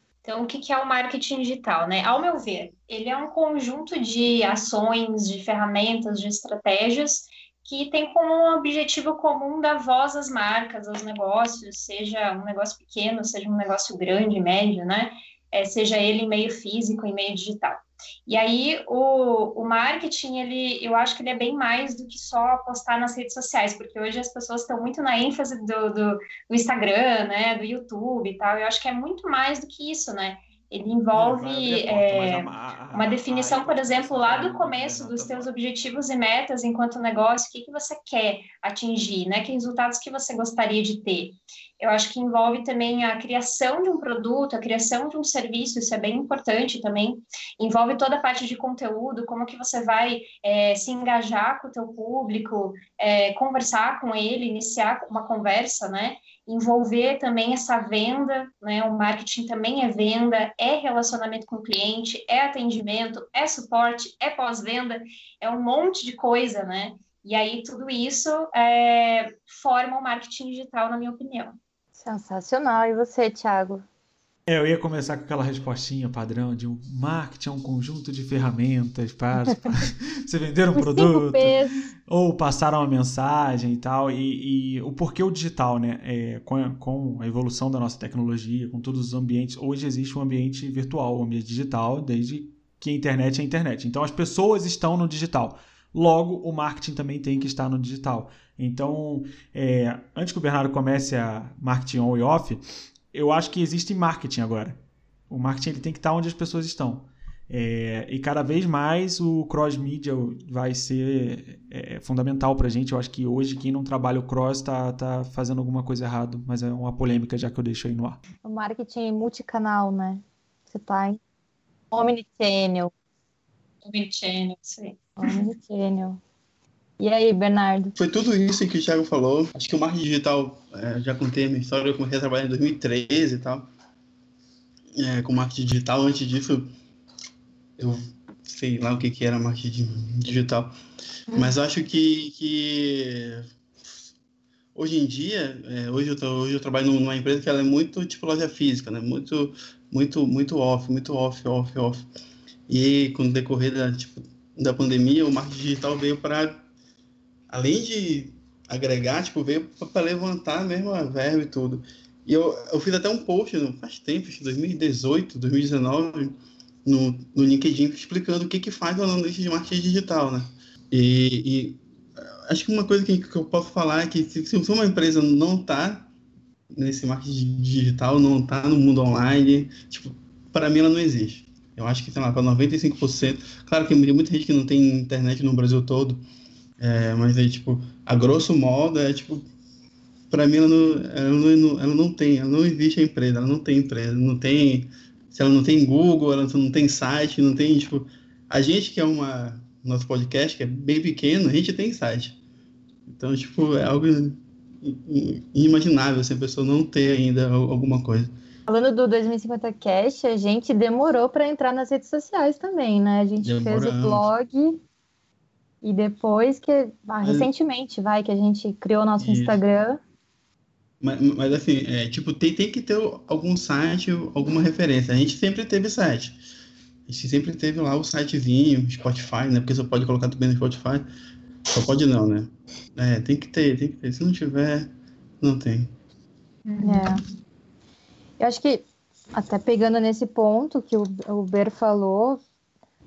Então, o que é o marketing digital? Né? Ao meu ver, ele é um conjunto de ações, de ferramentas, de estratégias que tem como um objetivo comum dar voz às marcas, aos negócios, seja um negócio pequeno, seja um negócio grande, médio, né? É, seja ele em meio físico, em meio digital. E aí o, o marketing, ele, eu acho que ele é bem mais do que só postar nas redes sociais, porque hoje as pessoas estão muito na ênfase do, do, do Instagram, né, do YouTube e tal. Eu acho que é muito mais do que isso, né? Ele envolve é, uma definição, por exemplo, lá do começo dos teus objetivos e metas enquanto negócio, o que, que você quer atingir, né? Que resultados que você gostaria de ter. Eu acho que envolve também a criação de um produto, a criação de um serviço, isso é bem importante também. Envolve toda a parte de conteúdo, como que você vai é, se engajar com o teu público, é, conversar com ele, iniciar uma conversa, né? envolver também essa venda, né? O marketing também é venda, é relacionamento com o cliente, é atendimento, é suporte, é pós-venda, é um monte de coisa, né? E aí tudo isso é, forma o marketing digital, na minha opinião. Sensacional. E você, Thiago? É, eu ia começar com aquela respostinha padrão de um marketing é um conjunto de ferramentas para, para você vender um produto ou passar uma mensagem e tal. E, e o porquê o digital, né? É, com, a, com, a, evolução da nossa tecnologia, com todos os ambientes, hoje existe um ambiente virtual, um ambiente digital, desde que a internet é a internet. Então as pessoas estão no digital. Logo, o marketing também tem que estar no digital. Então, é, antes que o Bernardo comece a marketing on e off, eu acho que existe marketing agora. O marketing ele tem que estar onde as pessoas estão. É, e cada vez mais o cross-media vai ser é, fundamental para a gente. Eu acho que hoje quem não trabalha o cross está tá fazendo alguma coisa errada, mas é uma polêmica já que eu deixo aí no ar. O marketing multicanal, né? Você está em omnichannel. Omnichannel, sim. Omnichannel. E aí, Bernardo? Foi tudo isso que o Thiago falou. Acho que o marketing digital, é, já contei a minha história, eu comecei a trabalhar em 2013 e tal. é, com marketing digital. Antes disso, eu sei lá o que, que era marketing digital. Hum. Mas acho que, que hoje em dia, é, hoje, eu tô, hoje eu trabalho numa empresa que ela é muito tipo loja física, né? Muito, muito, muito off, muito off, off, off. E com o decorrer da, tipo, da pandemia, o marketing digital veio para, além de agregar, tipo, veio para levantar mesmo a verba e tudo. E eu, eu fiz até um post, faz tempo, em 2018, 2019, no, no LinkedIn, explicando o que, que faz o analista de marketing digital, né? E, e acho que uma coisa que, que, eu posso falar é que se, se uma empresa não está nesse marketing digital, não está no mundo online, tipo, para mim ela não existe. Eu acho que, sei lá, para 95%. Claro que tem muita gente que não tem internet no Brasil todo, é, mas aí, tipo, a grosso modo, é tipo, para mim ela não, ela não, ela não tem, ela não existe a empresa, ela não tem empresa, não tem, se ela não tem Google, ela não tem site, não tem, tipo, a gente que é uma, nosso podcast, que é bem pequeno, a gente tem site. Então, tipo, é algo inimaginável se a pessoa não ter ainda alguma coisa. Falando do 2050 Cast, a gente demorou para entrar nas redes sociais também, né? A gente Demoramos. fez o blog e depois que. Ah, recentemente, vai, que a gente criou o nosso isso. Instagram. Mas, mas assim, é, tipo, tem, tem que ter algum site, alguma referência. A gente sempre teve site. A gente sempre teve lá o sitezinho, Spotify, né? Porque você pode colocar também no Spotify. Só pode não, né? É, tem que ter, tem que ter. Se não tiver, não tem. É. Eu acho que, até pegando nesse ponto que o, Ber falou,